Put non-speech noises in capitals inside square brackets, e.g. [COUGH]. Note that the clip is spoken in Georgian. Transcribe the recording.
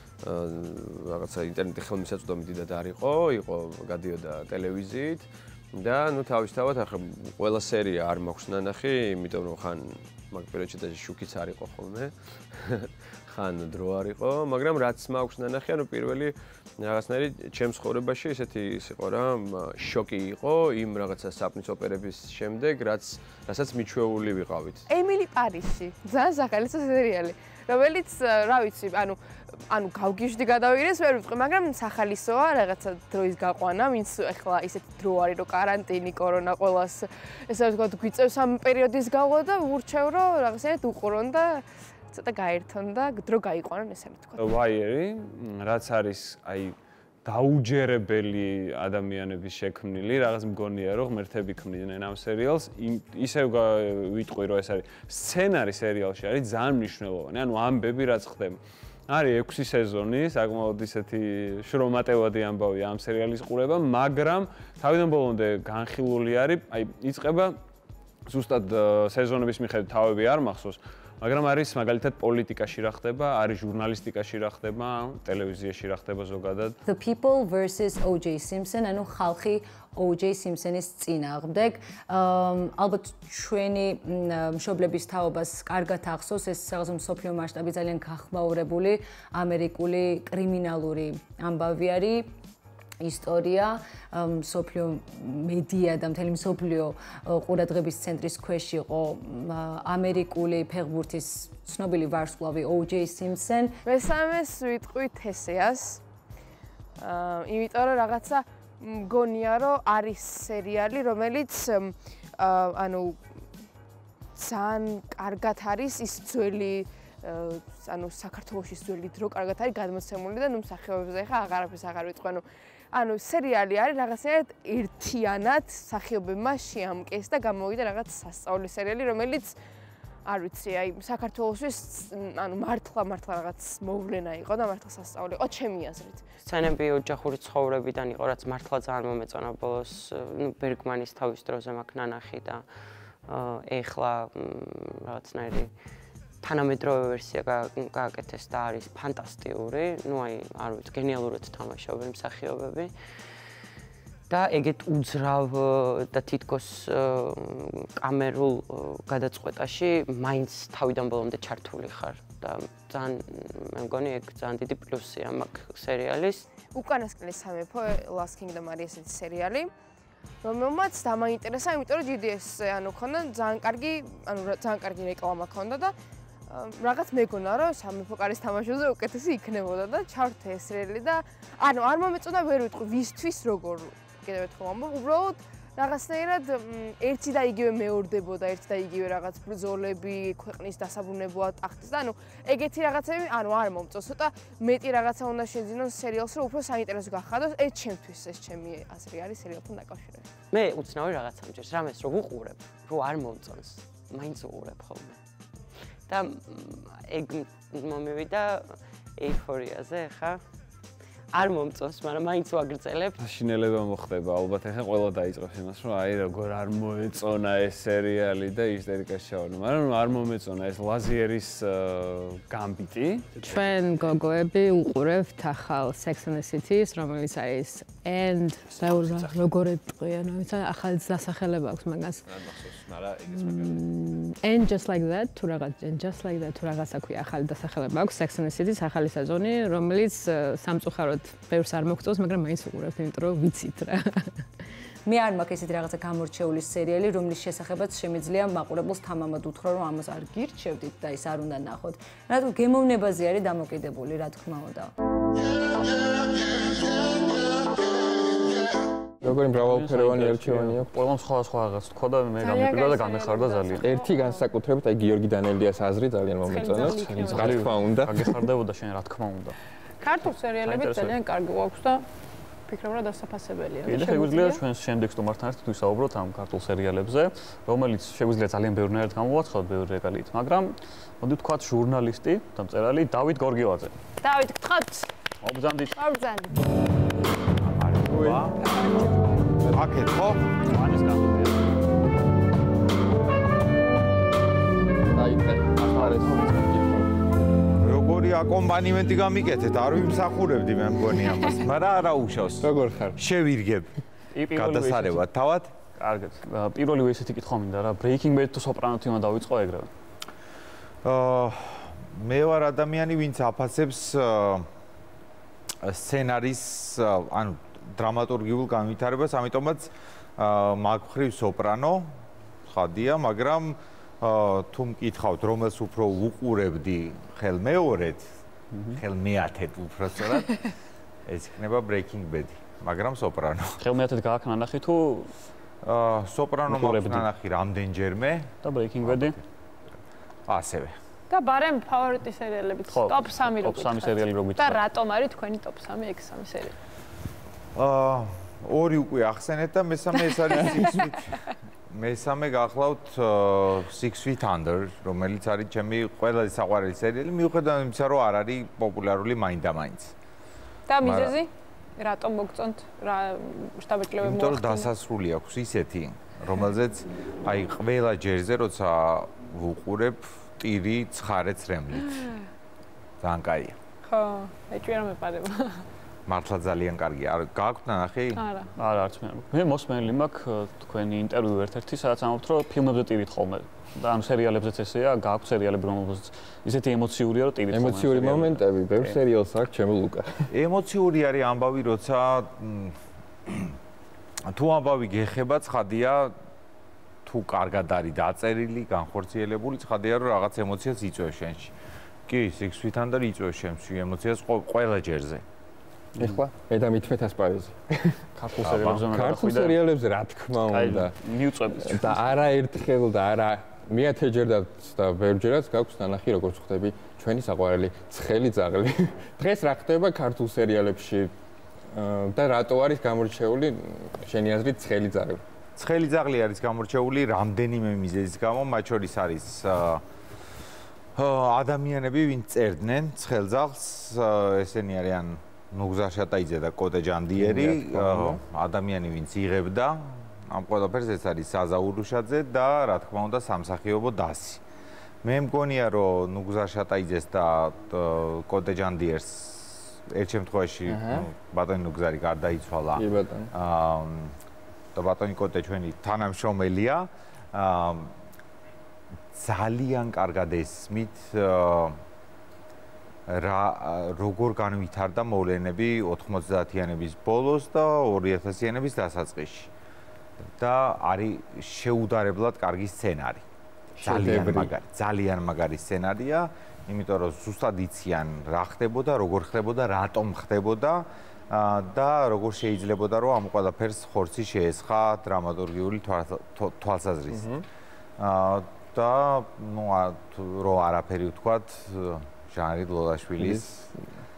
რაღაცა ინტერნეტი ხელმისაწვდომი დიდად არ იყო, იყო გადიოდა ტელევიზიით. და ნუ თავისთავად ახლა ყველა სერია არ მაქვს ნანახი, იმიტომ რომ ხან მაგ პერიოდში და შუქიც არ იყო ხოლმე. [LAUGHS] ხან დრო არ იყო, მაგრამ რაც მაქვს ნანახი, ანუ პირველი რაღაცნაირი ჩემს ხოვრებაში ესეთი ის იყო რა, შოკი იყო იმ რაღაცა საპნის ოპერების შემდეგ, რაც რასაც მიჩვეული ვიყავით. ემილი პარიზში, ძალიან სახალისო სერიალი. რომელიც რა ვიცი, ანუ ანუ გავგიჟდი გადავიღეს, ვერ ვიტყვი, მაგრამ სახალისოა რაღაცა დროის გაყვანა, ვინც ეხლა ისეთი დრო არის, რომ каранტინი, კორონა ყოველას ესე ვთქვათ, გვიწევს ამ პერიოდის გავლა და ვურჩევ, რომ რაღაცნაირად უყურონ და ცოტა გაერთონ და დრო გაიყვანონ, ესე ვთქვათ. ვაიერი, რაც არის აი დაუჯერებელი ადამიანების შექმნილი, რაღაც მგონია რომ ღმერთები ქმნიდნენ ამ სერიალს. ისევ ვიტყვი რომ ეს არის სცენარი სერიალში არის ძალიან მნიშვნელოვანი. ანუ ამბები რაც ხდება. არის 6 სეზონი, საკმაოდ ისეთი შრომატევადი ამბავი ამ სერიალის ყურება, მაგრამ თავიდან ბოლომდე განხილული არის, აი იწება ზუსტად სეზონების მიხედვით თავები არ მახსოვს, მაგრამ არის მაგალითად პოლიტიკაში რა ხდება, არის ჟურნალისტიკაში რა ხდება, ტელევიზიაში რა ხდება ზოგადად. The People versus O.J. Simpson, ანუ ხალხი O.J. Simpson-ის წინააღმდეგ. ალბათ ჩვენი მშობლების თაობას კარგად ახსოვს ეს რაღაც მსოფლიო მასშტაბით ძალიან გახმაურებული ამერიკული კრიმინალური ამბავი არის. ისტორია სოფლიო მედია და მთელი სოფლიო ყურადღების ცენტრის ქვეშ იყო ამერიკული ფეხბურთის ცნობილი ვარსკვლავი O.J. Simpson. მესამეს ვიტყვით ესეას. აა იმიტომ რომ რაღაცა მგონია რომ არის სერიალი რომელიც ანუ ძალიან კარგად არის ის ძველი ანუ საქართველოს ძველი დრო კარგად არის გადმოცემული და ნუ მსახიობებზე ხა აღარაფერს აღარ ვიტყვი ანუ ანუ სერიალი არის რაღაცნაირად ერთიანად სახიობებმა შეამკეს და გამოვიდა რაღაც სასწაული სერიალი რომელიც არ ვიცი, აი საქართველოსთვის ანუ მართლა მართლა რაღაც მოვლენა იყო და მართლა სასწაული იყო ჩემი აზრით. სცენები ოჯახური ცხოვრებიდან იყო, რაც მართლა ძალიან მომეწონა ბოლოს, ნუ ბერგმანის თავის დროზე მაქვს ნანახი და ეხლა რაღაცნაირი თანამედროვე ვერსია გააკეთეს და არის ფანტასტიკური. ნუ აი არ ვიცი, გენიალურად თამაშობენ მსახიობები. და ეგეთ უძრავ და თითქოს კამერულ გადაწყვეტაში მაინც თავიდან ბოლომდე ჩართული ხარ და ძალიან მე მგონი ეგ ძალიან დიდი პლუსია მაგ სერიალის. უკანასკნელი სამეფო Last Kingdom არის ესეთი სერიალი. რომელმაც დამაინტერესა, იმიტომ რომ GDS-ზე ანუ ქონდა ძალიან კარგი, ანუ ძალიან კარგი რეკლამა ქონდა და რაღაც მეგონა რომ სამეფო კარის თამაშოზე უკეთესი იქნებოდა და ჩართე ეს რეალი და ანუ არ მომეწონა ვერ ვიტყვი ვისთვის როგორ კიდევ ერთხელ ამბობ, უბრალოდ რაღაცნაირად ერთი და იგივე მეორდებოდა, ერთი და იგივე რაღაც ბრძოლები, ქვეყნის დასაბრუნებლად ტახტის და ანუ ეგეთი რაღაცები, ანუ არ მომწონს. ცოტა მეტი რაღაცა უნდა შეძინონ სერიალს, რომ უფრო საინტერესო გახადოს. ეს ჩემთვის ეს ჩემი აზრი არის სერიალთან დაკავშირებით. მე უცნაური რაღაცა მჯერს, რამეს რო ვუყურებ, რო არ მომწონს, მაინც უყურებ ხოლმე. და ეგ მომივიდა ეიფორიაზე, ხა? არ მომწონს, მაგრამ მაინც ვაგრძელებ. შინელება მოხდება, ალბათ ახლა ყველა დაიწყებს იმას, რომ აი როგორ არ მოეწონა ეს სერიალი და ისტერიკაში ჩავარდა, მაგრამ არ მომეწონა ეს ლაზიერის გამბიტი. ჩვენ გოგოები უყურებთ ახალ Sex and the City-ს, რომელიც არის and როგორ ეტყვიან, ვიცი, ახალი დასახელება აქვს მაგას. მაგრამ ეგეც მაგალითად. And just like that, თუ რაღაც and just like that, თუ რაღაც აქვია ახალი დასახელება აქვს Sex and the City-ს ახალი სეზონი, რომელიც სამწუხაროდ ბევრს არ მოგწონს, მაგრამ მაინც უყურებთ, იმიტომ რომ ვიცით რა. [LAUGHS] მე არ მაქვს ესეთი რაღაცა გამორჩეული სერიალი, რომლის შესახებაც შემიძლია მაყურებელს თამამად უთხრა, რომ ამას არ გირჩევდით და ის არ უნდა ნახოთ. რადგან გემოვნებაზე არის დამოკიდებული, რა თქმა უნდა. როგორი მრავალფეროვანი არჩევანი აქვს? ყველამ სხვა სხვა რაღაც თქვა და მე გამიკვირდა და გამეხარდა ძალიან. ერთი განსაკუთრებით აი გიორგი დანელიას აზრი ძალიან მომეწონა. რა თქმა უნდა. გაგეხარდებოდა შენ რა თქმა უნდა. ქართულ სერიალები ძალიან კარგი გვაქვს და ფიქრობ რა დასაფასებელია. კიდე შეგვიძლია ჩვენ შემდეგ სტუმართან ერთად ვისაუბროთ ამ ქართულ სერიალებზე, რომელიც შეგვიძლია ძალიან ბევრნაირად გამოვაცხოთ ბევრი რეგალიით, მაგრამ მოდი ვთქვათ ჟურნალისტი და მწერალი დავით გორგიოვაძე. დავით, გთხოვთ. მობზანდით. მობზანდით. აკეთ ხო? ანის გამდიდია. დაიწე, ახალეს როგორი აკომპანიმენტი გამიკეთეთ, არ ვიმსახურებდი მე მგონი ამას, [LAUGHS] მაგრამ არა უშავს. როგორ ხარ? შევირგებ. გადასარევად თავად? კარგად. პირველივე ესეთი კითხვა მინდა რა, Breaking Bad თუ Soprano-თი უნდა დავიწყო ეგრევე. აა მე ვარ ადამიანი, ვინც აფასებს სცენარის, ანუ დრამატურგიულ განვითარებას, ამიტომაც მაგხრივ Soprano ხადია, მაგრამ თუ მკითხავთ, რომელს უფრო უყურებდი ხელმეორედ, ხელმეათეთ უფრო სწორად, ეს იქნება Breaking Bad, მაგრამ Soprano. ხელმეათეთ გააქნა ნახი თუ აა Soprano მაქვს ნახი რამდენჯერმე და Breaking Bad-ი ასევე. და ბარემ ფავორიტი სერიალები top 3 როგორ? top 3 სერიალი როგორ? და რატომ არის თქვენი top 3 X3 სერიალი? აა ორი უკვე ახსენეთ და მესამე ეს არის [LAUGHS] Six Feet. მესამე გახლავთ Six Feet Under, რომელიც არის ჩემი ყველაზე საყვარელი სერიალი, მიუხედავად იმისა, რომ არ არის პოპულარული მაინდა-მაინც. და მიზეზი? რატომ მოგწონთ? რა შტაბეჭლებები მოახდინა? იმიტომ რომ დასასრული აქვს ისეთი, რომელზეც აი ყველა ჯერზე როცა ვუყურებ ტირი ცხარეც რემლით. [GASPS] ძალიან კაია. ხო, ეჭვი არ მეპარება. მართლა ძალიან კარგია. არ გააქვთ ნახე? არა. არა, არც მე. მე მოსმენელი მაქვს თქვენი ინტერვიუ ერთ-ერთი, სადაც ამბობთ, რომ ფილმებზე ტირით ხოლმე. და ამ სერიალებზეც ესეა, გააქვთ სერიალები, რომელზეც ისეთი ემოციურია, რომ ტირით ხოლმე. ემოციური მომენტები, ბევრ სერიალს აქვს ჩემო ლუკა. ემოციური არის ამბავი, როცა თუ ამბავი გეხება, ცხადია თუ კარგად არის დაწერილი, განხორციელებული, ცხადია რომ რაღაც ემოციას იწვევს შენში. კი, Feet Under იწვევს შენში ემოციას ყველა ჯერზე. ეხლა მე და მithmet ასპარეზი. [LAUGHS] ქართულ სერიალებზე მაგარი. ქართულ სერიალებზე რა თქმა უნდა. მიუწვევს. და არა ერთხელ და არა მეათეჯერ და და ბევრჯერაც გაქვს ნანახი როგორც ხვდები ჩვენი საყვარელი ცხელი ძაღლი. [LAUGHS] დღეს რა ხდება ქართულ სერიალებში და რატო არის გამორჩეული შენი აზრით ცხელი ძაღლი? ცხელი ძაღლი არის გამორჩეული რამდენიმე მიზეზის გამო, მათ შორის არის ადამიანები, ვინც წერდნენ ცხელ ძაღლს, ესენი არიან ნუგზარ შატაიძე და კოტე ჯანდიერი, ადამიანი, ვინც იღებდა ამ ყველაფერს ეს არის საზა ურუშაძე და რა თქმა უნდა სამსახიობო დასი. მე მგონია რომ ნუგზარ შატაიძეს და კოტე ჯანდიერს ერთ შემთხვევაში ბატონი ნუგზარი გარდაიცვალა. კი ბატონო. აა და ბატონი კოტე ჩვენი თანამშრომელია. აა ძალიან კარგად ესმით აა რა როგორ განვითარდა მოვლენები 90-იანების ბოლოს და 2000-იანების დასაწყისში. და არის შეუდარებლად კარგი სცენარი. ძალიან მაგარი, ძალიან მაგარი სცენარია, იმიტომ რომ ზუსტად იციან რა ხდებოდა, როგორ ხდებოდა, რატომ ხდებოდა და როგორ შეიძლებოდა რომ ამ ყველაფერს ხორცი შეესხა დრამატურგიული თვალსაზრისით. აა და ნუ რო არაფერი ვთქვათ, ჟანრი ლოლაშვილის